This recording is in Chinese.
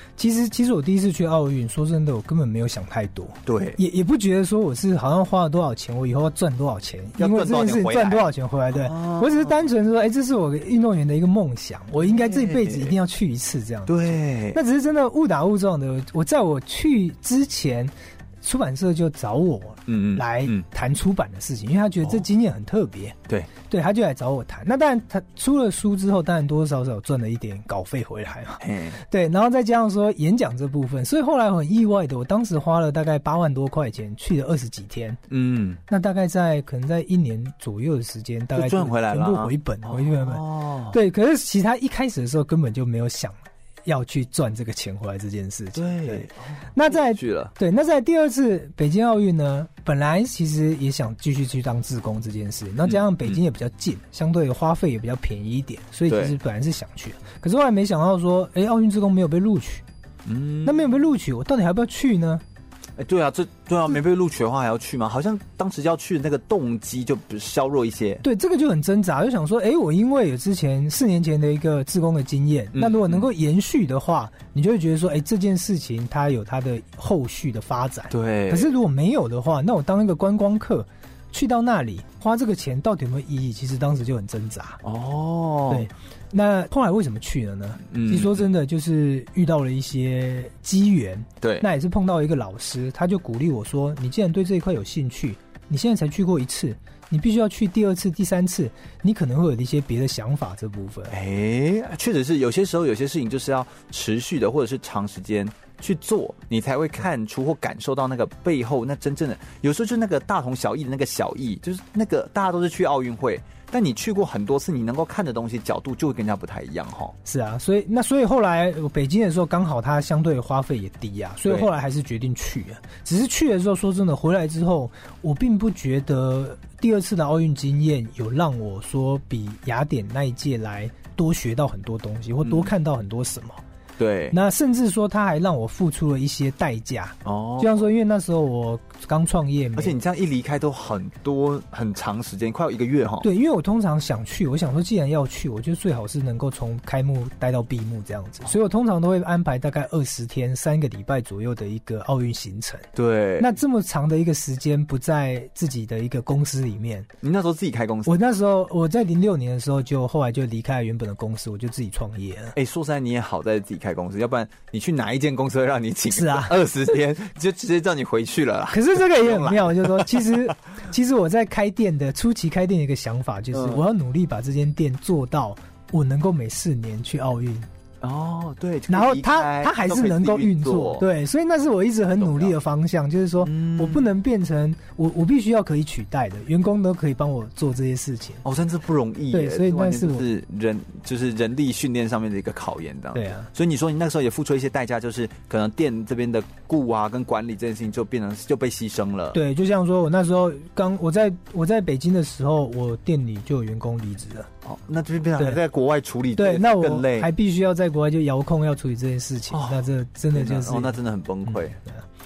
其实其实我第一次去奥运，说真的，我根本没有想太多，对，也也不觉得说我是好像花了多少钱，我以后要赚多少钱，要因为赚这多少件钱事情回来赚多少钱回来。对，哦我只是单纯说，哎，这是我运动员的一个梦想，我应该这辈子一定要去一次这样。对，那只是真的误打误撞的，我在我去之前，出版社就找我嗯来嗯，哦谈出版的事情，因为他觉得这经验很特别。对，对，他就来找我谈。那当然，他出了书之后，当然多多少少赚了一点稿费回来嘛。 嘿，对，然后再加上说演讲这部分，所以后来我很意外的，我当时花了大概八万多块钱去了二十几天，嗯，那大概在可能在一年左右的时间，大概就赚回来了啊全部回本，回本。哦，对，可是其实他一开始的时候根本就没有想要去赚这个钱回来这件事情。对，那在去了，对，那在第二次北京奥运呢，本来其实也想继续去当志工这件事，嗯那加上北京也比较近，相对的花费也比较便宜一点，所以其实对本来是想去，可是后来没想到说，哎、奥运志工没有被录取，嗯那没有被录取，我到底还要不要去呢？哎，对啊，这对啊，没被录取的话还要去吗？好像当时要去的那个动机就比削弱一些，对，这个就很挣扎，就想说，哎、我因为有之前四年前的一个志工的经验，嗯那如果能够延续的话，你就会觉得说，哎、这件事情它有它的后续的发展。对，可是如果没有的话，那我当一个观光客去到那里花这个钱到底有没有意义？其实当时就很挣扎。哦，对，那后来为什么去了呢？嗯其实说真的，就是遇到了一些机缘，对，那也是碰到一个老师，他就鼓励我说：“你既然对这一块有兴趣，你现在才去过一次，你必须要去第二次、第三次，你可能会有一些别的想法这部分。”哎，确实是有些时候有些事情就是要持续的，或者是长时间去做，你才会看出或感受到那个背后那真正的。有时候就那个大同小异的那个小异，就是那个大家都是去奥运会，但你去过很多次，你能够看的东西角度就会跟人家不太一样哈、是啊，所以那所以后来我北京的时候，刚好它相对的花费也低啊，所以对后来还是决定去啊。只是去的时候，说真的，回来之后，我并不觉得第二次的奥运经验有让我说比雅典那一届来多学到很多东西，或多看到很多什么。嗯对，那甚至说，它还让我付出了一些代价。哦就，像说，因为那时候我刚创业没，而且你这样一离开都很多很长时间，快有一个月哈、对，因为我通常想去，我想说，既然要去，我就最好是能够从开幕待到闭幕这样子，所以我通常都会安排大概二十天、三个礼拜左右的一个奥运行程。对，那这么长的一个时间不在自己的一个公司里面，你那时候自己开公司，我那时候我在零六年的时候就后来就离开了原本的公司，我就自己创业了。哎、说实在，你也好在自己开公司，要不然你去哪一间公司会让你请是啊 二十天，就直接叫你回去了啦。可是这个也很妙，就是说，其实其实我在开店的初期开店的一个想法，就是嗯我要努力把这间店做到我能够每四年去奥运，哦，对，然后可以离它开它还都是可以能够自己运作，，对，所以那是我一直很努力的方向，就是说嗯我不能变成我我必须要可以取代的，员工都可以帮我做这些事情。哦，真是不容易耶，对所以这完那全是就我是人就是人力训练上面的一个考验，这样。对啊，所以你说你那个时候也付出一些代价，就是可能店这边的雇啊跟管理这件事情就变成就被牺牲了。，对，就像说我那时候刚我在我在北京的时候，我店里就有员工离职了，哦，那就变成对还在国外处理，对，那我更累。还必须要在国外就遥控要处理这件事情哦，那这真的就是嗯哦，那真的很崩溃。